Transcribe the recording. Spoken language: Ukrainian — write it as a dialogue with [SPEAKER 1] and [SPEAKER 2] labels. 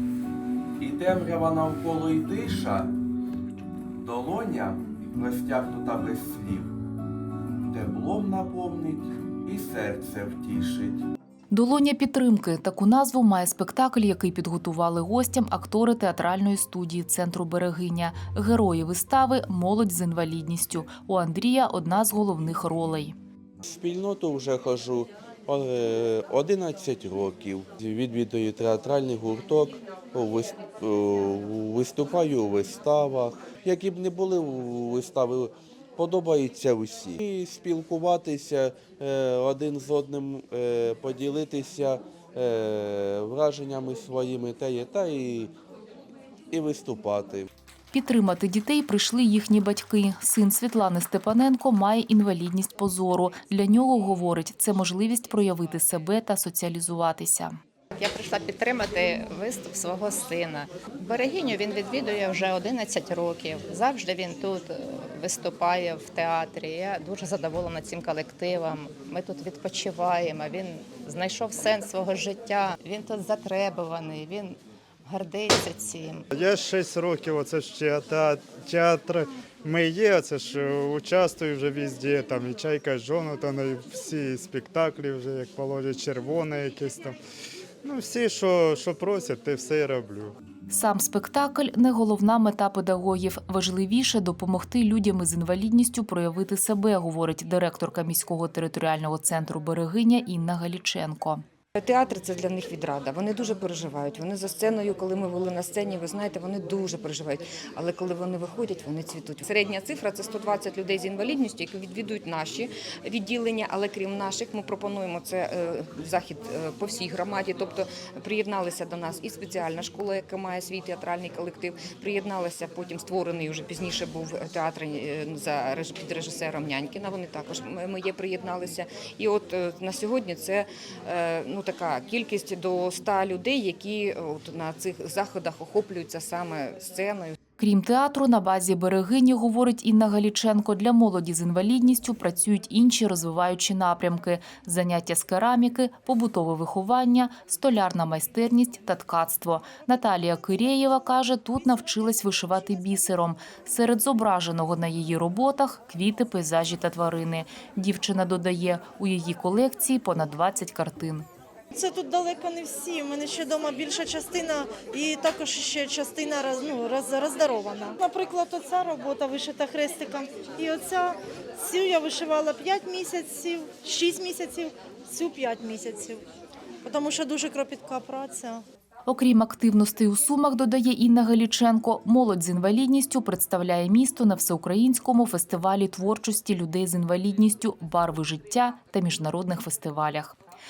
[SPEAKER 1] і темрява навколо й тиша, долоня розтягнута без слів, теплом наповнить і серце втішить.
[SPEAKER 2] Долоня підтримки таку назву має спектакль, який підготували гостям актори театральної студії центру Берегиня. Герої вистави молодь з інвалідністю. У Андрія одна з головних ролей.
[SPEAKER 1] В спільноту вже хожу 11 років. Відвідую театральний гурток, е, виступаю у виставах. Які б не були вистави, подобаються усі. І спілкуватися е, один з одним, е, поділитися е, враженнями своїми та, є, та і, і виступати.
[SPEAKER 2] Підтримати дітей прийшли їхні батьки. Син Світлани Степаненко має інвалідність по зору. Для нього, говорить, це можливість проявити себе та соціалізуватися.
[SPEAKER 3] Я прийшла підтримати виступ свого сина. Берегиню він відвідує вже 11 років. Завжди він тут е, виступає в театрі. Я дуже задоволена цим колективом. Ми тут відпочиваємо. Він знайшов сенс свого життя. Він тут затребуваний. Він гордиться цим.
[SPEAKER 4] Я 6 років, оце ж театр, театр ми є, це ж е, участвую вже везде, там і чайка з Джонатана, і всі спектаклі вже, як положить, червоне якесь там. Ну, всі, що, що просять, те все і роблю.
[SPEAKER 2] Сам спектакль не головна мета педагогів. Важливіше допомогти людям із інвалідністю проявити себе, говорить директорка міського територіального центру Берегиня Інна Галіченко.
[SPEAKER 5] Театр це для них відрада. Вони дуже переживають. Вони за сценою, коли ми були на сцені, ви знаєте, вони дуже переживають. Але коли вони виходять, вони цвітуть. Середня цифра це 120 людей з інвалідністю, які відвідують наші відділення. Але крім наших, ми пропонуємо це е, захід е, по всій громаді. Тобто приєдналися до нас і спеціальна школа, яка має свій театральний колектив. Приєдналися потім створений вже пізніше був театр е, за під режисером Нянькіна. Вони також ми- є приєдналися. І от на сьогодні це ну така кількість до 100 людей, які е, от на цих заходах охоплюються саме сценою.
[SPEAKER 2] Крім театру, на базі берегині, говорить Інна Галіченко, для молоді з інвалідністю працюють інші розвиваючі напрямки: заняття з кераміки, побутове виховання, столярна майстерність та ткацтво. Наталія Кирєєва каже, тут навчилась вишивати бісером. Серед зображеного на її роботах квіти, пейзажі та тварини. Дівчина додає, у її колекції понад 20 картин.
[SPEAKER 6] Це тут далеко не всі. У мене ще вдома більша частина і також ще частина роз, ну, роз, роздарована. Наприклад, оця робота вишита хрестиком. І оця цю я вишивала 5 місяців, 6 місяців, цю 5 місяців. Тому що дуже кропітка праця.
[SPEAKER 2] Окрім активностей у Сумах, додає Інна Галіченко, молодь з інвалідністю представляє місто на всеукраїнському фестивалі творчості людей з інвалідністю Барви життя та міжнародних фестивалях.